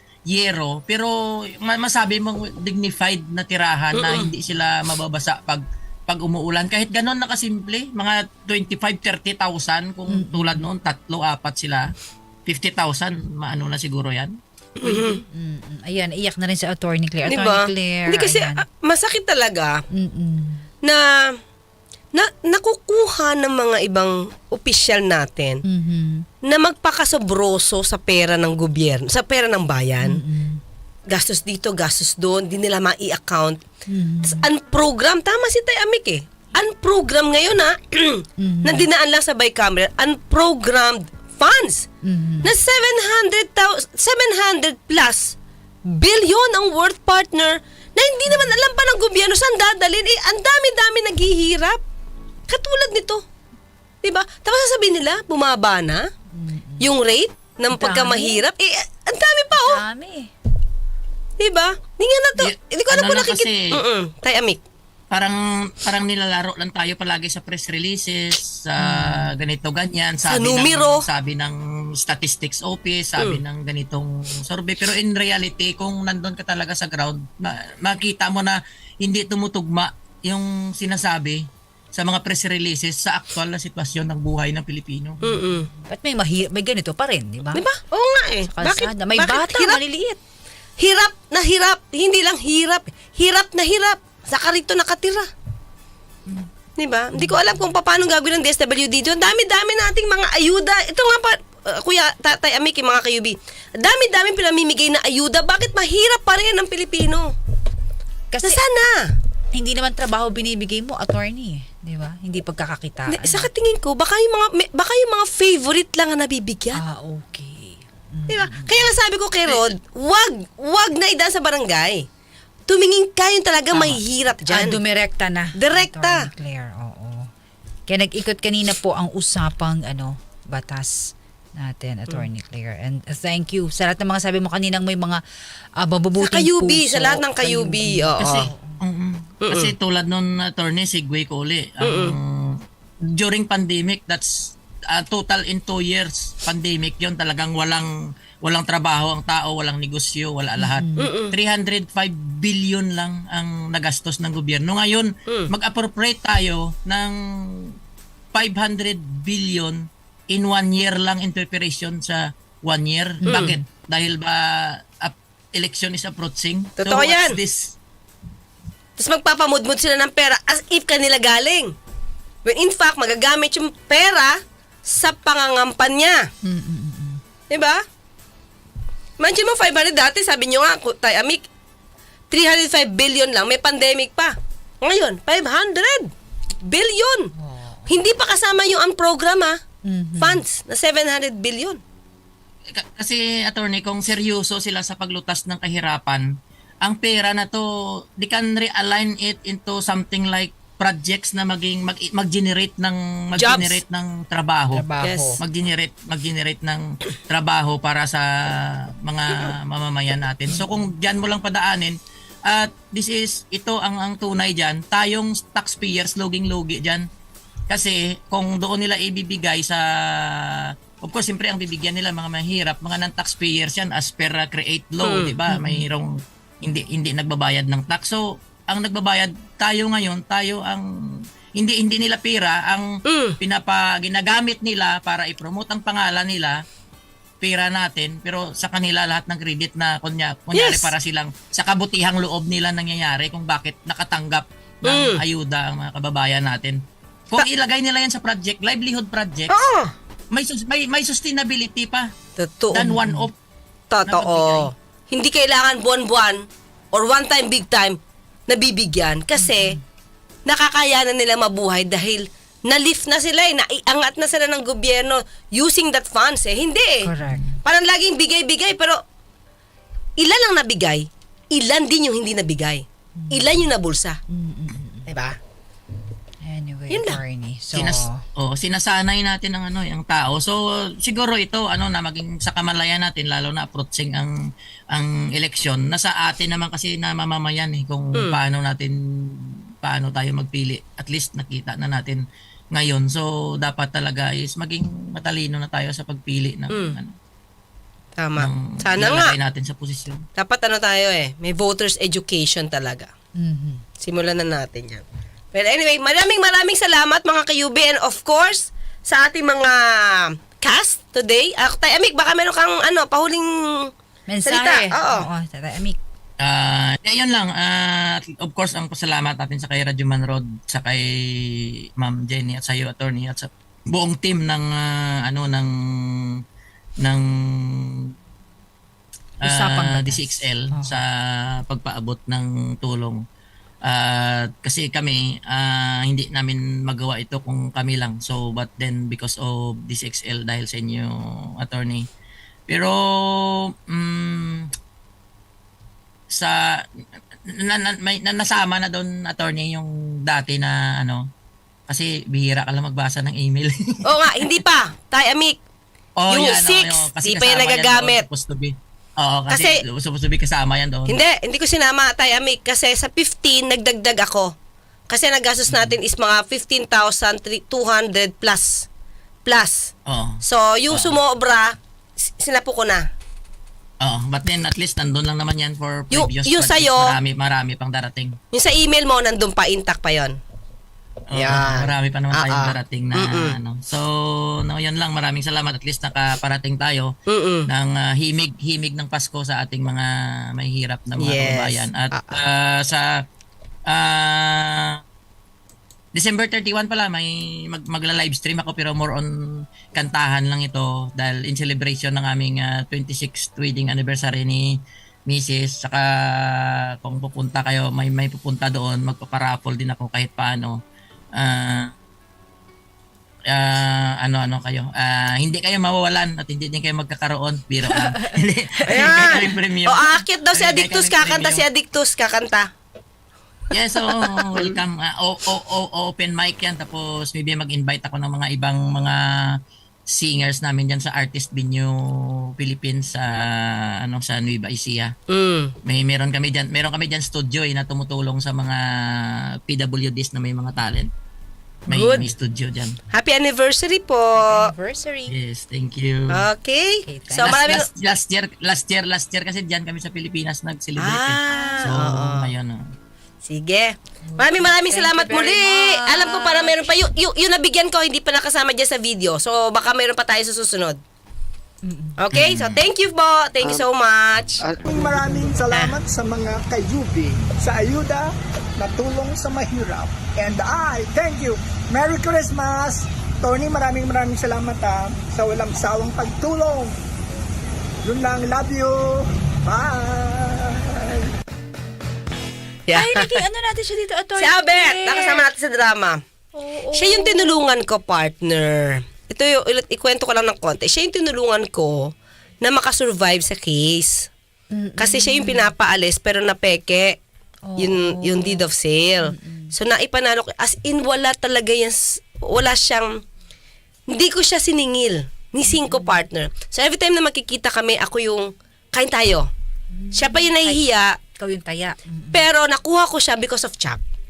yero. Pero ma- masabi mong dignified na tirahan na hindi sila mababasa pag pag umuulan. Kahit ganon nakasimple mga 25 30,000 kung tulad noon tatlo apat sila. 50,000 maano na siguro yan Mm-mm. Ayan, iyak na rin si Attorney Claire. Attorney ba? Claire. Hindi kasi, ayan. ah, masakit talaga Mm-mm. na, na nakukuha ng mga ibang opisyal natin Mhm. na magpakasobroso sa pera ng gobyerno, sa pera ng bayan. Mm-mm. Gastos dito, gastos doon, di nila ma-i-account. Tas unprogram, tama si Tay Amik eh. Unprogram ngayon ha, Mhm. na dinaan lang sa bicameral, unprogrammed funds Mhm. na 700,000 700 plus billion ang worth partner na hindi naman alam pa ng gobyerno saan dadalhin. Eh, ang dami-dami naghihirap. Katulad nito. 'Di ba? Tapos sasabihin nila, bumaba na yung rate ng Ang pagkamahirap. Eh, ang dami pa oh. Dami. 'Di ba? Hindi nga na to. Hindi ko alam ano kung nakikita. Tay Amik. Parang parang nilalaro lang tayo palagi sa press releases, sa ganito ganyan, Sa sabi numero. ng sabi ng statistics office, sabi ng ganitong survey. Pero in reality, kung nandun ka talaga sa ground, ma- makita mo na hindi tumutugma yung sinasabi sa mga press releases sa actual na sitwasyon ng buhay ng Pilipino. Mm-mm. Ba't may, mahi- may ganito pa rin, di ba? 'Di ba? Oo nga eh. Sa kalsada. May bakit bata, hirap, maliliit. hirap na hirap. Hindi lang hirap. Hirap na hirap. Saka rito nakatira. Di ba? Hindi ko alam kung paano gagawin ng DSWD doon. Dami-dami nating mga ayuda. Ito nga pa, uh, Kuya Tatay Amik, mga kayubi. Dami-dami pinamimigay na ayuda. Bakit mahirap pa rin ang Pilipino? Kasi Nasaan na? hindi naman trabaho binibigay mo, attorney. eh. Di ba? Hindi pagkakakitaan. Sa katingin ko, baka yung mga, may- baka yung mga favorite lang ang nabibigyan. Ah, okay. Di ba? Kaya nga sabi ko kay Rod, wag, wag na ida sa barangay. Tumingin ka yung talaga mahihirap Diyan, dyan. dumirekta na. Direkta. Attorney Claire, oo. Kaya nag-ikot kanina po ang usapang ano, batas natin, Attorney Mm. Claire. And uh, thank you sa lahat ng mga sabi mo kaninang may mga uh, mabubuting Sa kayubi, puso. sa lahat ng kayubi. Oo. Kasi, mm, kasi tulad nun, attorney, segue ko uli. Ang- during pandemic, that's uh, total in two years pandemic yon talagang walang walang trabaho ang tao, walang negosyo, wala lahat. 305 billion lang ang nagastos ng gobyerno. Ngayon, mag-appropriate tayo ng 500 billion in one year lang in preparation sa one year. Bakit? Dahil ba ap- election is approaching? Totoo what's yan. this? Tapos magpapamudmud sila ng pera as if kanila galing. When in fact, magagamit yung pera sa pangangampanya. Diba? Imagine mo, 500 dati, sabi nyo nga, Tay Amik, 305 billion lang, may pandemic pa. Ngayon, 500 billion. Hindi pa kasama yung ang program ha, funds na 700 billion. Ka- Kasi attorney, kung seryoso sila sa paglutas ng kahirapan, ang pera na to, they can realign it into something like projects na maging mag, mag-generate ng mag-generate ng trabaho. Trabaho. Yes. Mag-generate mag-generate ng trabaho para sa mga mamamayan natin. So kung diyan mo lang padaanin at this is ito ang ang tunay diyan, tayong taxpayers loging-logi diyan. Kasi kung doon nila ibibigay sa Of course, siyempre ang bibigyan nila mga mahirap, mga non-taxpayers yan as per uh, create law, Mm. 'di ba? Mayroong hindi hindi nagbabayad ng tax. So, ang nagbabayad tayo ngayon, tayo ang hindi hindi nila pera ang Mm. pinapa ginagamit nila para i-promote ang pangalan nila pera natin pero sa kanila lahat ng credit na kunya kunyari Yes. para silang sa kabutihang loob nila nangyayari kung bakit nakatanggap ng Mm. ayuda ang mga kababayan natin. Kung ilagay nila yan sa project, livelihood project, Oo. may may may sustainability pa Totoo. than one off. Totoo. Hindi kailangan buwan-buwan or one time, big time na bibigyan kasi nakakayanan nila mabuhay dahil na-lift na sila eh, naiangat na sila ng gobyerno using that funds eh. Hindi eh. Correct. Parang laging bigay-bigay pero ilan ang nabigay, ilan din yung hindi nabigay. Ilan yung nabulsa. Diba? Anyway, Yun lang. attorney. So, Sinas oh, sinasanay natin ang ano, ang tao. So siguro ito ano na maging sa kamalayan natin lalo na approaching ang ang eleksyon. Nasa atin naman kasi na mamamayan eh kung paano natin paano tayo magpili. At least nakita na natin ngayon. So dapat talaga is maging matalino na tayo sa pagpili ng ano Tama. ng Sana nga. natin sa posisyon. Dapat ano tayo eh, may voters education talaga. mhm. Simulan na natin yan. But anyway, maraming maraming salamat mga kayubi and of course sa ating mga cast today. Uh, Tay Amik, baka meron kang ano, pahuling mensahe. salita. Oo. Oo, Tatay Amik. Ah, uh, yun lang. Ah, of course, ang pasalamat natin sa kay Radyo Manrod, sa kay Ma'am Jenny at sa iyo attorney at sa buong team ng ah, ano ng ng ah, Usapang Batas. DCXL sa pagpaabot ng tulong. At kasi kami ah, hindi namin magawa ito kung kami lang. So but then because of DCXL dahil sa inyo attorney. Pero mm, sa na, na, may na, nasama na doon attorney yung dati na ano Kasi bihira ka lang magbasa ng email. Oo nga, hindi pa. Tay Amik. oh, Yung yan, oh, six, yung- kasi di pa yan kasama nagagamit. doon, supposed to be. Oo, kasi, Kasi- supposed to be kasama yan doon. Hindi, hindi ko sinama Tay Amik kasi sa 15 nagdagdag ako. Kasi nagastos natin is mga 15,200 plus. Plus. Oo. So, yung sumobra, s- sinapo ko na. Oo, but then at least nandun lang naman yan for Yung- previous. yung but sa'yo- Marami, marami pang darating. Yung sa email mo, nandun pa, intact pa yon. Oo, Yan. Marami pa naman Ah, tayong ah. darating na Mm-mm. ano. So, no, yun lang. Maraming salamat. At least nakaparating tayo Mm-mm. ng ah, himig himig ng Pasko sa ating mga mahihirap na mga Yes. kababayan. At Ah, ah, sa ah, December 31 pala may mag magla-live stream ako pero more on kantahan lang ito dahil in celebration ng aming ah, 26th wedding anniversary ni Mrs. Saka kung pupunta kayo, may may pupunta doon, magpaparaffle din ako kahit paano. Ah ah, ano ano kayo Ah, hindi kayo mawawalan at hindi din kayo magkakaroon biro lang. hindi premium O, aakit daw si kayo kakanta si Addictus, kakanta. Yes, so welcome. Ah, o, o, o- open mic yan. Tapos maybe mag-invite ako ng mga ibang mga singers namin dyan sa Artist Venue Philippines sa ano sa Nueva Ecija. Mm. May meron kami diyan, meron kami diyan studio eh, na tumutulong sa mga PWDs na may mga talent. May, Good. may studio diyan. Happy anniversary po. Anniversary. Yes, thank you. Okay. Okay, So, last, maraming... last, last year, last year, last year kasi diyan kami sa Pilipinas nag-celebrate. eh. Ah, so, oo. ngayon. oh. Sige. Maraming maraming Thank salamat you very muli. much. Alam ko para meron pa. Yung, yung, yung nabigyan ko, hindi pa nakasama dyan sa video. So, baka meron pa tayo sa susunod. Okay? So, thank you po. Thank you so much. Maraming maraming salamat sa mga kayubi sa ayuda na tulong sa mahirap. And I thank you. Merry Christmas! Tony, maraming maraming salamat ha, sa walang sawang pagtulong. Yun lang, love you. Bye! Yeah. Ay, naging ano natin siya dito, Atoy? Si Albert, nakasama natin sa drama. Oo. Siya yung tinulungan ko, partner. Ito yung, ikwento ko lang ng konti. Siya yung tinulungan ko na makasurvive sa case. Kasi siya yung pinapaalis pero napeke. Yung, yung deed of sale. So, naipanalo ko. As in, wala talaga yan. Wala siyang, hindi ko siya siningil. Ni Cinco partner. So, every time na makikita kami, ako yung, kain tayo. Siya pa yung nahihiya, Ikaw yung taya. Mm. pero nakuha ko siya because of Chuck.